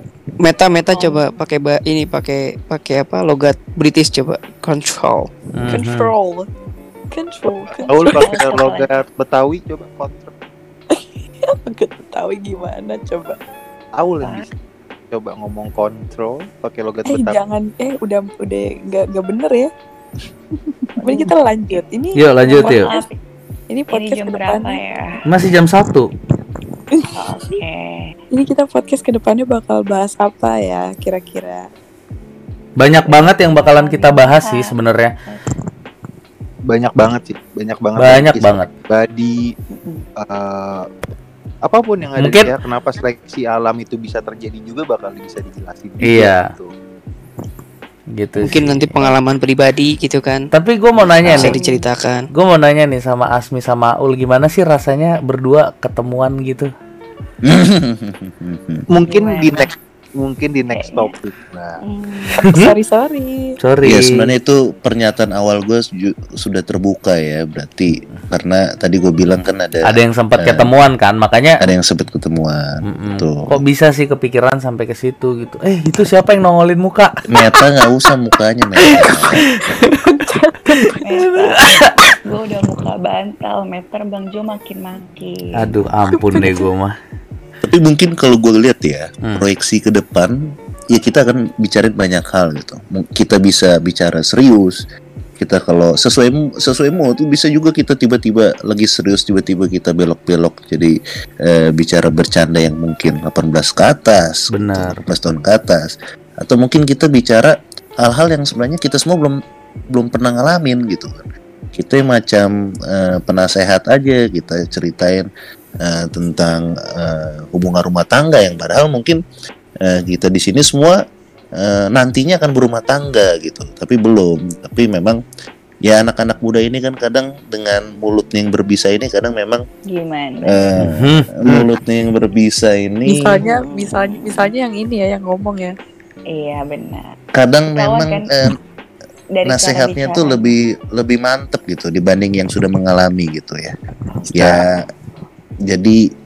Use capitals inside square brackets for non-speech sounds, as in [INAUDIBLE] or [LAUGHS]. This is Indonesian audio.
meta meta coba pakai ba- ini pakai pakai apa logat British coba control Mhm. Control. Control. Aul Control. pakai logat Betawi coba kontrol. [LAUGHS] Gak tahu gimana coba. Aul yang bisa. Coba ngomong kontrol pakai logat Eh Betawi. jangan eh udah udah nggak nggak bener ya. [LAUGHS] Mari kita lanjut. Ini Yuk lanjut yuk. Ini ini podcast jam ke berapa ya Masih jam 1 oke Ini kita podcast ke depannya bakal bahas apa ya kira-kira? Banyak banget yang bakalan kita bahas sih sebenarnya. Banyak banget sih, banyak banget. Banyak Kisah banget. Pribadi, eh, apa pun yang ada Mungkin- ya, kenapa seleksi alam itu bisa terjadi juga bakal bisa dijelasin. Iya. gitu. Gitu. mungkin sih. nanti pengalaman pribadi gitu kan Tapi gue mau nanya bisa nih. diceritakan Gue mau nanya nih sama Asmi sama Ul gimana sih rasanya berdua ketemuan gitu? [LAUGHS] Mungkin Gimana? di next mungkin di next topic. Nah, Hmm, sorry sorry. Sorry. Ya sebenarnya itu pernyataan awal gue sudah terbuka ya berarti karena tadi gue bilang kan ada ada yang sempat Eh, ketemuan kan, makanya ada yang sempat ketemuan. Mm-mm. Tuh. kok bisa sih kepikiran sampai ke situ gitu? Eh itu siapa yang nongolin muka? Meta nggak usah mukanya Meta. Meta. gue udah muka bantal meter bang Jo makin makin Aduh ampun deh gue mah. Tapi mungkin kalau gue lihat ya Hmm. proyeksi ke depan ya kita akan bicarain banyak hal gitu. Kita bisa bicara serius. Kita kalau sesuai sesuai mau tuh bisa juga kita tiba-tiba lagi serius tiba-tiba kita belok-belok jadi eh, bicara bercanda yang mungkin 18 ke atas, Benar. 18 tahun ke atas. Atau mungkin kita bicara hal-hal yang sebenarnya kita semua belum belum pernah ngalamin gitu kan. Kita macam eh, penasehat aja kita ceritain eh, tentang eh, hubungan rumah tangga yang padahal mungkin eh, kita di sini semua eh, nantinya akan berumah tangga gitu tapi belum tapi memang ya anak-anak muda ini kan kadang dengan mulutnya yang berbisa ini kadang memang gimana eh, Hmm. mulutnya yang berbisa ini Misalnya misalnya misalnya yang ini ya yang ngomong ya. iya benar kadang memang kan? eh, dari cara nasehatnya bicara. tuh lebih lebih mantep gitu dibanding yang sudah mengalami gitu ya ya jadi